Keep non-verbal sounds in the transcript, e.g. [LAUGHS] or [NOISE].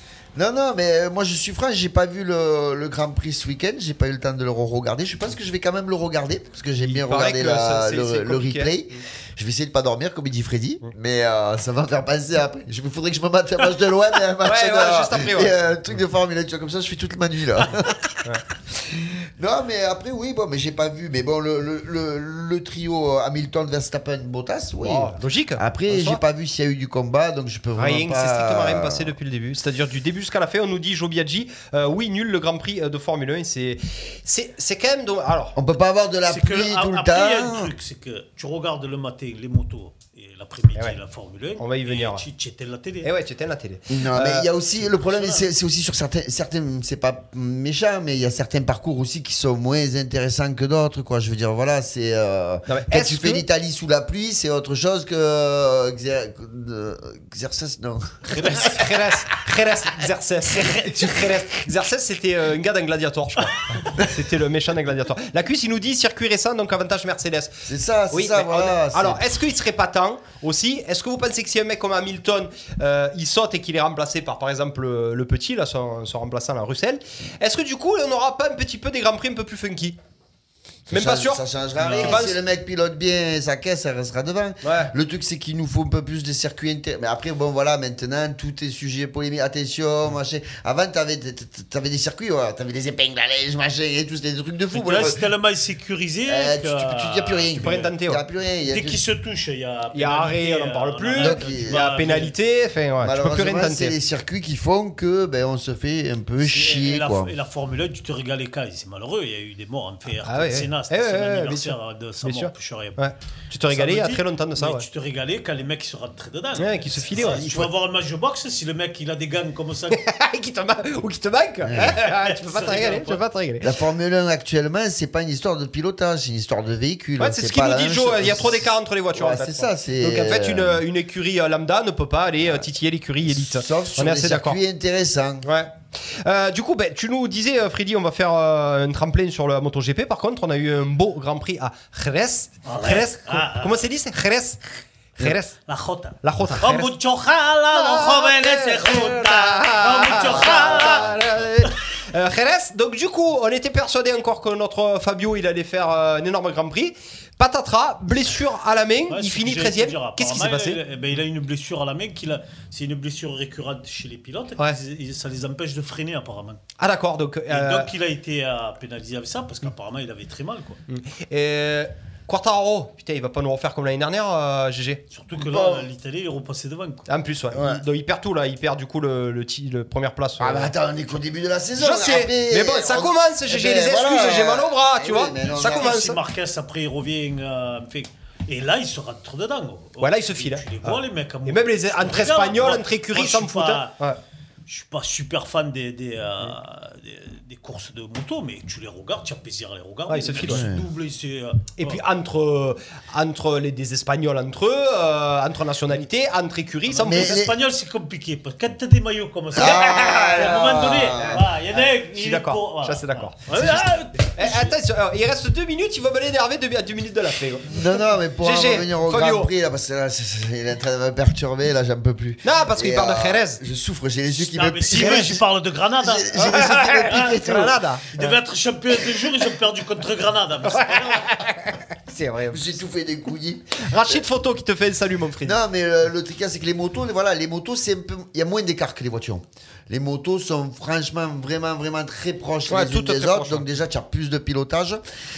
Non, non, mais euh, moi je suis franc, j'ai pas vu le, le Grand Prix ce week-end, j'ai pas eu le temps de le re-regarder. Je pense que je vais quand même le regarder, parce que j'aime bien paraît regarder que la- ça, c'est- c'est le, le compliqué. replay. Mm. Je vais essayer de pas dormir, comme il dit Freddy, mais euh, ça va me faire passer après. Il faudrait que je me mate un match de l'OM et un match Ouais, de- ouais, juste après, ouais. et, euh, un truc de Formule 1, tu vois, comme ça je fais toute ma nuit là. [LAUGHS] Non, mais après, oui, bon, mais j'ai pas vu. Mais bon, le, le, le, le trio euh, Hamilton, Verstappen, Bottas, oui. Oh, logique. Après, Bonsoir. j'ai pas vu s'il y a eu du combat, donc je peux vraiment Rien, pas... c'est strictement rien passé depuis le début. C'est-à-dire du début jusqu'à la fin, on nous dit Jobiaggi, euh, oui, nul le Grand Prix euh, de Formule 1. C'est, c'est, c'est quand même. do- Alors, On peut pas avoir de la C'est pluie que, a- tout le après, il y a temps. un truc, c'est que tu regardes le matin les motos et l'après-midi Eh ouais. la Formule 1. On va y venir, Et tu, tu étais la télé. eh ouais, tu éteins la télé. Non, mais Euh, il y a aussi le problème, c'est c'est aussi sur certains, certains c'est pas méchant, mais il y a certains parcours aussi qui sont moins intéressants que d'autres, quoi. Je veux dire, voilà, c'est euh, Non, mais quand est-ce tu fais que- l'Italie sous la pluie, c'est autre chose que euh, exer- euh, exercice, non. [LAUGHS] Jerez, Jerez, Jerez Xerxes. Jerez Xerxes, c'était euh, un gars d'un gladiator, je crois. c'était le méchant d'un gladiator. La cuisse, il nous dit circuit récent, donc avantage Mercedes. C'est ça, c'est Oui, ça, mais on- voilà. c'est- Alors, est-ce qu'il serait pas temps aussi Est-ce que vous pensez que si un mec comme Hamilton euh, il saute et qu'il est remplacé par par exemple euh, le, le petit, là, son, son remplaçant, la Russell, est-ce que du coup on n'aura pas un petit peu des grands prix un peu plus funky Même Ça pas change- sûr Ça changera Non. rien. Tu penses Si le mec pilote bien sa caisse, ça restera devant. Le truc, c'est qu'il nous faut un peu plus de circuits internes. Mais après, bon, voilà, maintenant, tout est sujet polémique. Attention, machin. Avant, t'avais, des- t'avais des circuits, voilà. t'avais des épingles à linge, machin, et tout, c'était des trucs de fou. Mais voilà. là, c'est tellement sécurisé. Euh, Eh, que- tu- tu- tu dis plus rien. Tu peux rien tenter, Il y a ouais. plus rien. il y a Dès du- qu'ils se touchent, il y a. Il y a pénalité, arrêt, on n'en parle euh, plus. voilà, il y voilà, a Bah, pénalité, enfin, ouais, tu peux plus rien Malheureusement, c'est les tenter. circuits qui font que ben, on se fait un peu et chier. la, Quoi. et la Formule 1, tu te régales les cas. C'est malheureux, il y a eu des morts en fait. Ah ouais, Senna, ouais. c'était Eh ouais, son ouais, ouais, bien anniversaire sûr. de sa Bien mort, sûr. puis je serais- Ouais. Tu te régalais il y a Samedi, très longtemps de ça, mais ouais. Tu te régalais quand les mecs se rentraient dedans. Ouais, qui se filaient, Ça, ouais. Tu Il vas faut- avoir un match de boxe si le mec il a des gants [LAUGHS] comme ça. [LAUGHS] qui te ou qui te manque. [LAUGHS] Ah, tu peux pas te régaler, tu peux pas te régaler. La Formule 1 actuellement, c'est pas une histoire de pilotage, c'est une histoire de véhicule. Ouais, c'est ce qu'il pas nous la dit même Joe, chose. il y a trop d'écart entre les voitures. Ouais, en fait. c'est ça, c'est- Donc en fait, une, une écurie euh, lambda ne peut pas aller euh, titiller l'écurie élite. Sauf on sur est des assez d'accord. circuits intéressants. Ouais. Euh, du coup, ben, tu nous disais, euh, Freddy, on va faire euh, un tremplin sur la MotoGP. Par contre, on a eu un beau Grand Prix à Jerez. Ah ouais. Jerez. Ah, co- ah. Comment c'est dit c'est Jerez. Jerez. La Jota. La eh, Jota. Con Jerez. mucho jala, los Ah, jóvenes se juntan. eh, Con mucho jala. Euh, Jerez. Donc du coup, on était persuadé encore que notre Fabio, il allait faire euh, un énorme Grand Prix. Patatras, blessure à la main, Ouais, eh. il c'est ce finit que j'allais 13 te dire. e Qu'est-ce qui s'est Apparemment, passé il, eh ben, il a une blessure à la main. qu'il a- C'est une blessure récurrente chez les pilotes. Ils- ils- Ça les empêche de freiner, apparemment. Ah d'accord, donc... Et euh, donc, il a été euh, pénalisé avec ça parce qu'apparemment, il avait très mal. Quoi. euh, Quartararo, putain, il va pas nous refaire comme l'année dernière, euh, GG. Surtout que là, l'Italie, il est repassé devant. Quoi. En plus, ouais. Il, donc, il perd tout là, il perd du coup le, le, ti- le première place. Ah euh. bah attends, on est qu'au début de la saison. Je sais, Après, mais bon, ça on- commence, Eh GG, ben, les excuses, voilà. j'ai mal au bras, Eh tu oui, vois. mais non, Ça mais- commence. Si Marquez, après, il revient. euh, fait- et là, il se rentre dedans. gros. Ouais, là, il se file. Tu les hein. vois, les mecs. Et même les entre espagnols, entre écuries, sans s'en foutent. hein. Je suis pas super fan des, des, euh, des, des courses de moto, mais tu les regardes, tu as plaisir à les regarder. Ouais, ils se filent, ouais. doublent, ils se, euh, Et ouais. puis ah, entre, entre les, des Espagnols entre eux, euh, entre nationalités, entre écuries, ça me mais fout. les Espagnols, c'est compliqué. Parce que quand t'as des maillots comme ça, à un moment donné, voilà, il y en a un. Ah, Je suis il est d'accord, pour- voilà. ça c'est d'accord. Ouais, ah, C'est ouais, Eh, attention, alors, il reste deux minutes, il va me l'énerver deux, à deux minutes de la fin. quoi. Non, non, mais pour en GG, revenir au Fabio. Grand Prix, là, parce que là, c'est- c'est- il est en train de me perturber, là, j'en peux plus. Non, parce qu'il Et, parle de euh, Jerez. Je souffre, j'ai les yeux qui Non, me mais si, mais je parle de Granada. [LAUGHS] j'ai les yeux qui me piquent et [LAUGHS] tout. Granada. Ils devaient être champions de jour, ils ont perdu contre Granada. mais c'est pas grave. [LAUGHS] C'est vrai. J'ai tout fait des couillis. Rachid Photo qui te fait le salut, mon frère. Non, mais euh, le truc, c'est que les motos, les- voilà, les motos, c'est un peu. Il y a moins d'écart que les voitures. Les motos sont franchement, vraiment, vraiment très proches Ouais, les tout unes à des fait autres. proches, Donc, ouais. déjà, tu as plus de pilotage.